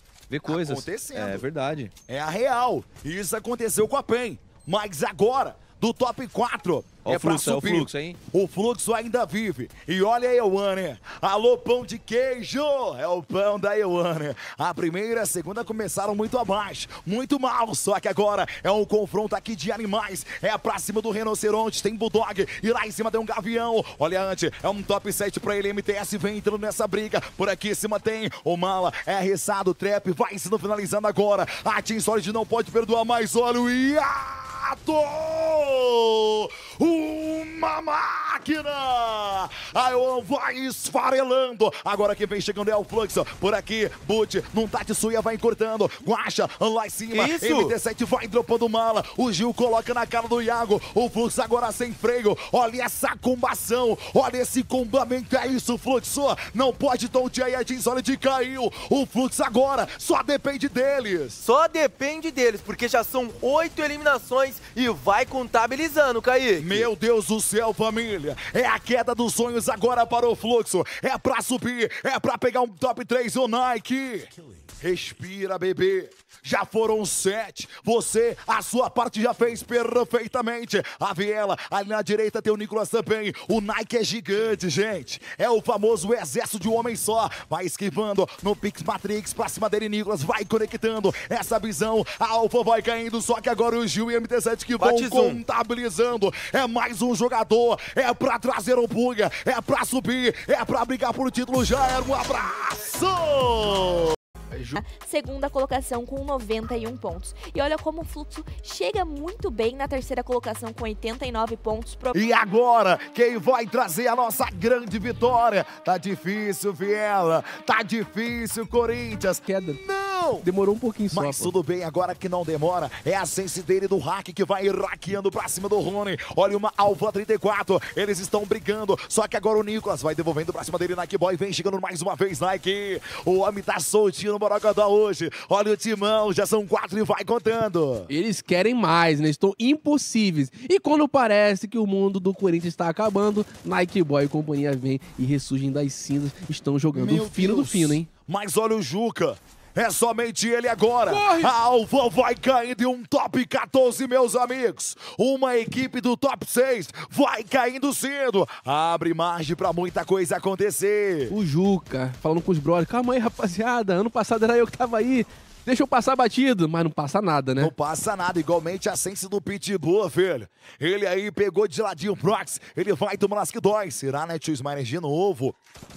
Vê coisas. Acontecendo. É verdade. É a real. Isso aconteceu com a PEN. Mas agora, do top 4, Ó é o fluxo, ó o fluxo, hein? O fluxo ainda vive. E olha a Ioane. Alô, pão de queijo. É o pão da Ioane. A primeira e a segunda começaram muito abaixo. Muito mal. Só que agora é um confronto aqui de animais. É pra cima do rinoceronte. Tem Bulldog. E lá em cima tem um gavião. Olha, antes. É um top 7 pra ele. MTS vem entrando nessa briga. Por aqui em cima tem o Mala. É arrestado. Trap. Vai sendo finalizando agora. A Team Solid não pode perdoar mais. Olha o Iato! Uma máquina! A Ion vai esfarelando. Agora quem vem chegando é o Fluxo. Por aqui, Boot, num Tatsuya vai cortando. Guacha, lá em cima. Que isso? MT7 vai dropando mala. O Gil coloca na cara do Iago. O Fluxo agora sem freio. Olha essa combação. Olha esse combamento. É isso, Fluxo. Não pode tontear aí a Team Solid caiu. O Fluxo agora só depende deles. Só depende deles, porque já são oito eliminações e vai contabilizando, Kaique. Meu Deus do céu, família. É a queda dos sonhos agora para o fluxo. É pra subir, é pra pegar um top 3 o Nike. Respira, bebê. Já foram sete. Você, a sua parte já fez perfeitamente. A Viela, ali na direita tem o Nicolas também. O Nike é gigante, gente. É o famoso exército de um homem só. Vai esquivando no Pix Matrix pra cima dele, Nicolas. Vai conectando essa visão. A Alfa vai caindo. Só que agora o Gil e o MT7 que vão contabilizando. É mais um jogador. É pra trazer o Punha, é pra subir, é pra brigar por título, já era um abraço! Segunda colocação com 91 pontos. E olha como o Fluxo chega muito bem na terceira colocação com 89 pontos. Pro... E agora, quem vai trazer a nossa grande vitória? Tá difícil, Viela. Tá difícil, Corinthians. Queda. Não! Demorou um pouquinho só. Mas pô. tudo bem, agora que não demora, é a sense dele do hack que vai hackeando pra cima do Rony. Olha uma Alfa 34, eles estão brigando, só que agora o Nicolas vai devolvendo pra cima dele, Nike Boy vem chegando mais uma vez, Nike. O homem tá soltinho no Borogodó hoje. Olha o timão, já são quatro e vai contando. Eles querem mais, né? Estão impossíveis. E quando parece que o mundo do Corinthians está acabando, Nike Boy e companhia vem e ressurgem das cinzas. Estão jogando Meu o fino do Deus. fino, hein? Mas olha o Juca. É somente ele agora. Corre! A Alva vai caindo em um top 14, meus amigos. Uma equipe do top 6 vai caindo cedo. Abre margem pra muita coisa acontecer. O Juca, falando com os brothers. Calma aí, rapaziada. Ano passado era eu que tava aí. Deixa eu passar batido. Mas não passa nada, né? Não passa nada, igualmente a sense do Pitbull, filho. Ele aí pegou de ladinho o Prox, ele vai tomando as que dói. Será, né, tio Smiler de novo?